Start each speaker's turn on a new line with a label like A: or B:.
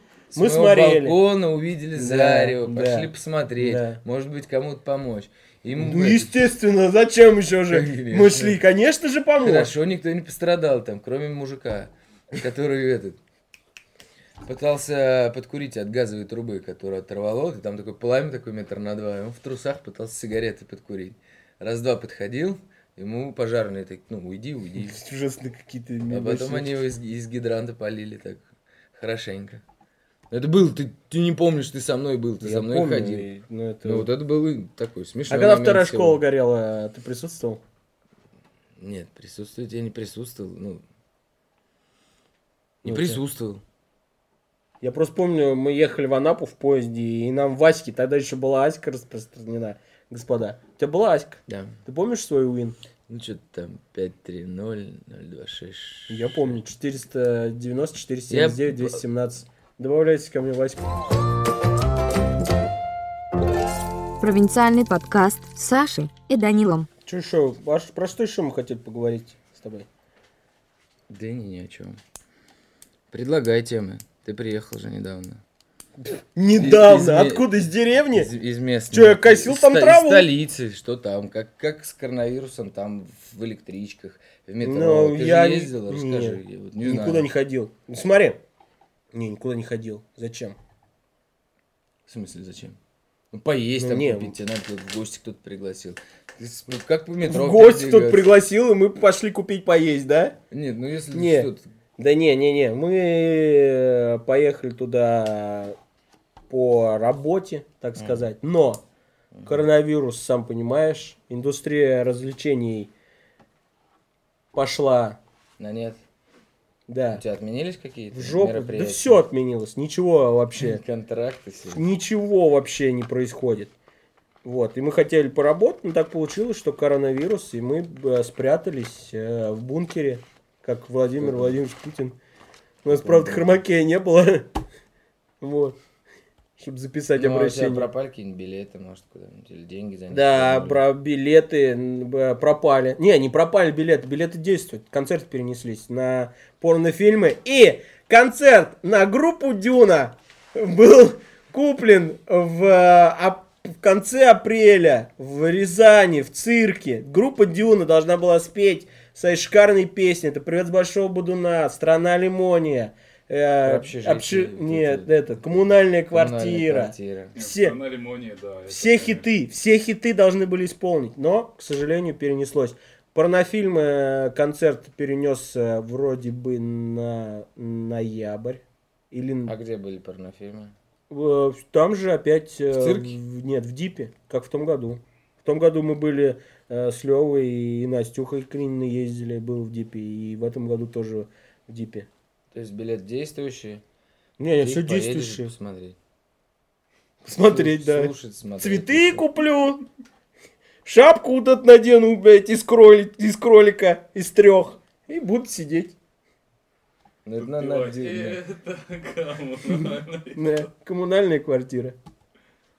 A: Мы
B: моего
A: смотрели.
B: балкона увидели
A: Да,
B: зарево,
A: да.
B: пошли посмотреть,
A: Да.
B: может быть, кому-то помочь. И мы
A: Ну
B: это-
A: естественно, зачем еще же?
B: Конечно.
A: Мы шли, конечно же, помочь.
B: Хорошо, никто не пострадал там, кроме мужика, который этот пытался подкурить от газовой трубы, которая оторвало, и там такое пламя такой метр на два, и он в трусах пытался сигареты подкурить. Раз-два подходил, ему пожарные так, ну, уйди, уйди.
A: Ужасно какие-то
B: А потом
A: небольшие.
B: они его из, из гидранта полили так хорошенько. Это был, ты, ты не помнишь, ты со мной был, ты
A: Я
B: со мной
A: помню,
B: ходил.
A: и- ну, это
B: Ну
A: вот.
B: вот это был и такой смешной
A: А когда
B: момент
A: вторая
B: всего.
A: школа горела, ты присутствовал?
B: Нет, присутствовать я не присутствовал, ну... Не
A: Ну,
B: присутствовал.
A: Я просто помню, мы ехали в Анапу в поезде, и нам в Аське, тогда еще была Аська распространена, господа. У тебя была Аська?
B: Да.
A: Ты помнишь свой уин?
B: Ну что-то там 5-3-0, 0-2-6.
A: Я помню. 490,
B: Я
A: 479,
B: б-
A: 217. Добавляйтесь ко мне в Аську.
C: Провинциальный подкаст с Сашей и Данилом.
A: Че еще? Аж про что еще мы хотели поговорить с тобой?
B: Да не, ни о чем. Предлагай темы. Ты приехал же недавно.
A: Недавно.
B: Из- из-
A: Откуда? Из деревни?
B: Из, из местных.
A: Чё, я косил
B: Из
A: там
B: ста- из
A: траву?
B: столицы, что там, как, как с коронавирусом, там в электричках, в метро.
A: Ну,
B: Ты
A: я
B: же
A: не-
B: ездила,
A: не,
B: расскажи. Я вот не
A: Никуда
B: знаю.
A: не ходил. Ну, Смотри. Не, никуда не ходил. Зачем?
B: В смысле, зачем? Ну, поесть
A: Ну,
B: там
A: не.
B: купить, тебя надо кто-то в гости кто-то пригласил. Ты с- ну, Как по метро
A: В гости кто-то
B: передвигаться?
A: пригласил, и мы пошли купить поесть, да?
B: Нет, ну если
A: Не.
B: что-то...
A: Да не, не, не, мы э, поехали туда по работе, так сказать. Но коронавирус, сам понимаешь, индустрия развлечений пошла,
B: На Ну, нет. У
A: да,
B: тебя отменились какие-то
A: в жопу. Да
B: мероприятия?
A: все отменилось, ничего вообще,
B: Контракты все.
A: ничего вообще не происходит. Вот, и мы хотели поработать, но так получилось, что коронавирус, и мы э, спрятались э, в бункере, как Владимир
B: Мгм.
A: Владимирович Путин. У нас, правда, хромакея не было. Вот. Чтобы записать
B: Ну, а у тебя
A: обращение.
B: пропали какие-нибудь билеты, может, куда-нибудь, или деньги за них?
A: Да,
B: вернули?
A: про билеты м, э, пропали. Не, не пропали билеты, билеты действуют. Концерты перенеслись на порнофильмы. И концерт на группу Дюна был куплен в, э, ап- в конце апреля в Рязани, в цирке. Группа Дюна должна была спеть свои шикарные песни. Это «Привет с Большого Будуна», «Страна Лимония», э,
B: Про общежитие,
A: общи-
B: вот эти
A: Нет,
B: вот.
A: это
B: Коммунальная
A: «Коммунальная квартира».
B: квартира.
A: Все-
D: На лимоне, да. это
A: Все
D: прям-
A: хиты, все хиты должны были исполнить, но, к сожалению, перенеслось. Порнофильм э, концерт перенес э, вроде бы на ноябрь. Или
B: А где были порнофильмы?
A: э, там же опять... э,
B: В цирке?
A: в- нет, в Дипе, как в том году. В том году мы были э, с Левой и Настюхой Клининой ездили, был в Дипе. И в этом году тоже в Дипе.
B: То есть билет действующий.
A: Не, я
B: ты
A: все
B: поедешь
A: действующее.
B: Посмотреть.
A: Смотреть,
B: Слуш-
A: да.
B: Слушать, смотреть.
A: Цветы куплю. Шапку вот эту надену, блядь, из, кроли- из кролика, из трех. И буду сидеть.
B: Ну, это надо- надо
D: Ой,
B: делать,
D: Это коммунальная.
A: Да, коммунальная квартира.